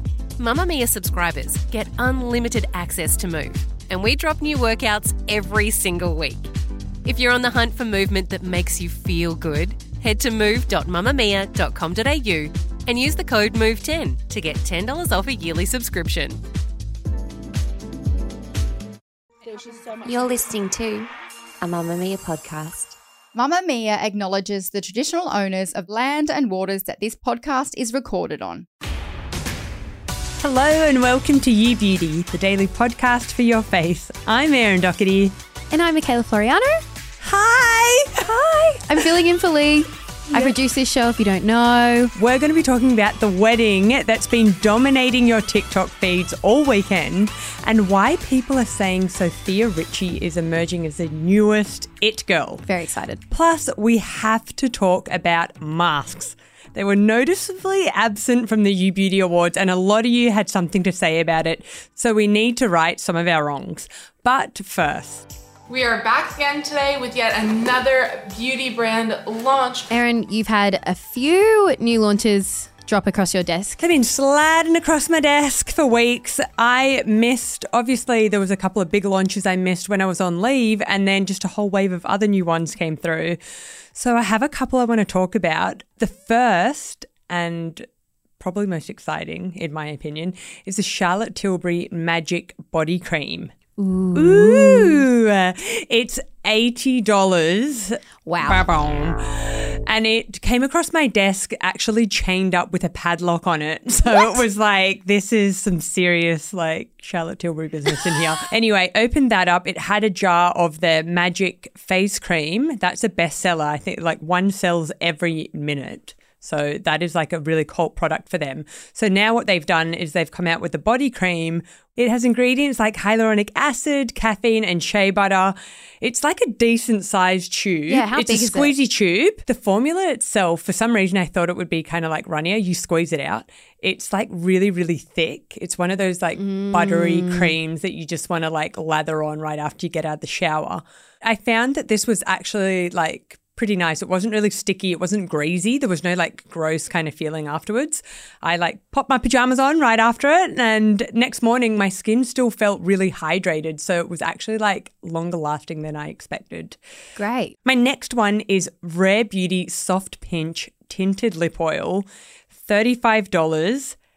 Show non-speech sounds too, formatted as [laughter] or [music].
Mamma Mia subscribers get unlimited access to Move, and we drop new workouts every single week. If you're on the hunt for movement that makes you feel good, head to move.mamamia.com.au and use the code MOVE10 to get $10 off a yearly subscription. You're listening to a Mamma Mia podcast. Mamma Mia acknowledges the traditional owners of land and waters that this podcast is recorded on. Hello and welcome to You Beauty, the daily podcast for your face. I'm Erin Doherty. And I'm Michaela Floriano. Hi! Hi! I'm filling in [laughs] for Lee. I produce this show if you don't know. We're going to be talking about the wedding that's been dominating your TikTok feeds all weekend and why people are saying Sophia Ritchie is emerging as the newest it girl. Very excited. Plus, we have to talk about masks. They were noticeably absent from the U Beauty Awards, and a lot of you had something to say about it. So we need to right some of our wrongs. But first, We are back again today with yet another beauty brand launch. Erin, you've had a few new launches drop across your desk. They've been sliding across my desk for weeks. I missed, obviously, there was a couple of big launches I missed when I was on leave, and then just a whole wave of other new ones came through. So I have a couple I want to talk about. The first, and probably most exciting, in my opinion, is the Charlotte Tilbury Magic Body Cream. Ooh. It's $80. Wow. Ba-boom. And it came across my desk actually chained up with a padlock on it. [laughs] So it was like, this is some serious, like, Charlotte Tilbury business in [laughs] here. anyway, opened that up. It had a jar of their magic face cream. That's a bestseller. I think, like, one sells every minute. So that is like a really cult product for them. So now what they've done is they've come out with a body cream. It has ingredients like hyaluronic acid, caffeine, and shea butter. It's like a decent sized tube. Yeah, how it's big a is it? squeezy tube. The formula itself, for some reason, I thought it would be kind of like runnier. You squeeze it out. It's like really, really thick. It's one of those like buttery creams that you just want to like lather on right after you get out of the shower. I found that this was actually like pretty nice. It wasn't really sticky. It wasn't greasy. There was no like gross kind of feeling afterwards. I like popped my pajamas on right after it. And next morning, my skin still felt really hydrated. So it was actually like longer lasting than I expected. Great. My next one is Rare Beauty Soft Pinch Tinted Lip Oil, $35.